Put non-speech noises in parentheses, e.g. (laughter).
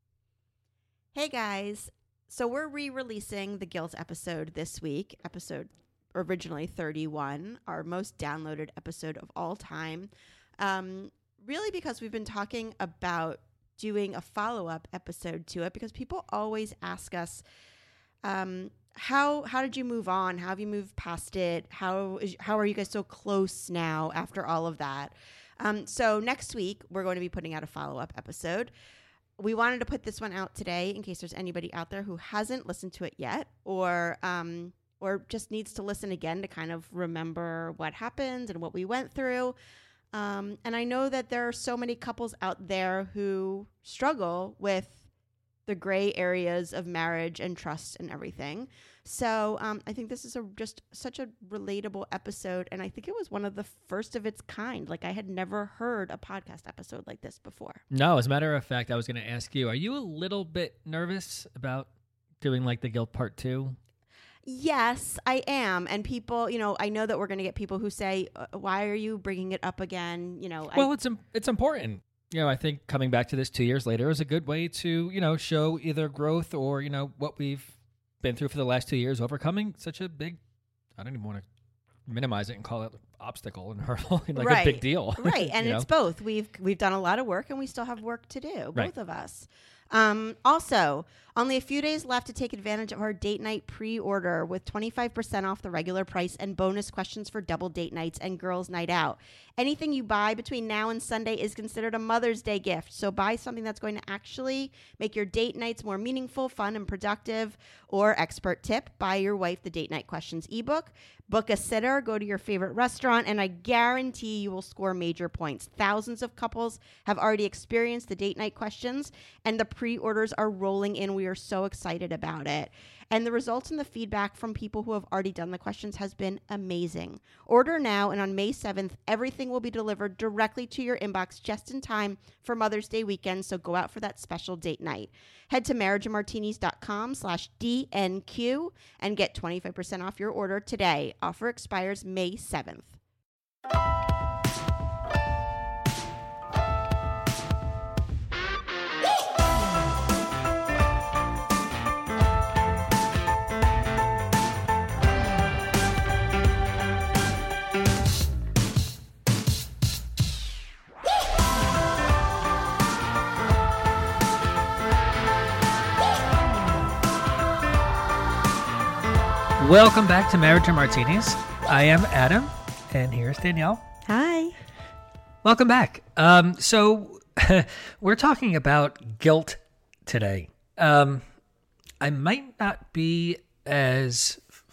Hey guys. So we're re-releasing the Guilt episode this week, episode originally 31, our most downloaded episode of all time. Um, really because we've been talking about doing a follow-up episode to it because people always ask us um, how how did you move on? How have you moved past it? How is how are you guys so close now after all of that? Um, so next week we're going to be putting out a follow up episode. We wanted to put this one out today in case there's anybody out there who hasn't listened to it yet, or um, or just needs to listen again to kind of remember what happened and what we went through. Um, and I know that there are so many couples out there who struggle with the gray areas of marriage and trust and everything. So um, I think this is a just such a relatable episode, and I think it was one of the first of its kind. Like I had never heard a podcast episode like this before. No, as a matter of fact, I was going to ask you: Are you a little bit nervous about doing like the guilt part two? Yes, I am. And people, you know, I know that we're going to get people who say, uh, "Why are you bringing it up again?" You know, Well, I, it's im- it's important. You know, I think coming back to this two years later is a good way to you know show either growth or you know what we've been through for the last two years, overcoming such a big. I don't even want to minimize it and call it obstacle and (laughs) hurdle like a big deal. (laughs) right? And it's know? both. We've we've done a lot of work, and we still have work to do. Right. Both of us. Um, also, only a few days left to take advantage of our date night pre-order with 25% off the regular price and bonus questions for double date nights and girls' night out. Anything you buy between now and Sunday is considered a Mother's Day gift. So buy something that's going to actually make your date nights more meaningful, fun, and productive. Or expert tip: buy your wife the date night questions ebook. Book a sitter, go to your favorite restaurant, and I guarantee you will score major points. Thousands of couples have already experienced the date night questions, and the pre orders are rolling in. We are so excited about it. And the results and the feedback from people who have already done the questions has been amazing. Order now, and on May 7th, everything will be delivered directly to your inbox just in time for Mother's Day weekend. So go out for that special date night. Head to marriageandmartinis.com slash DNQ and get 25% off your order today. Offer expires May 7th. Welcome back to Marriage and Martinis. I am Adam, and here's Danielle. Hi. Welcome back. Um, so (laughs) we're talking about guilt today. Um, I might not be as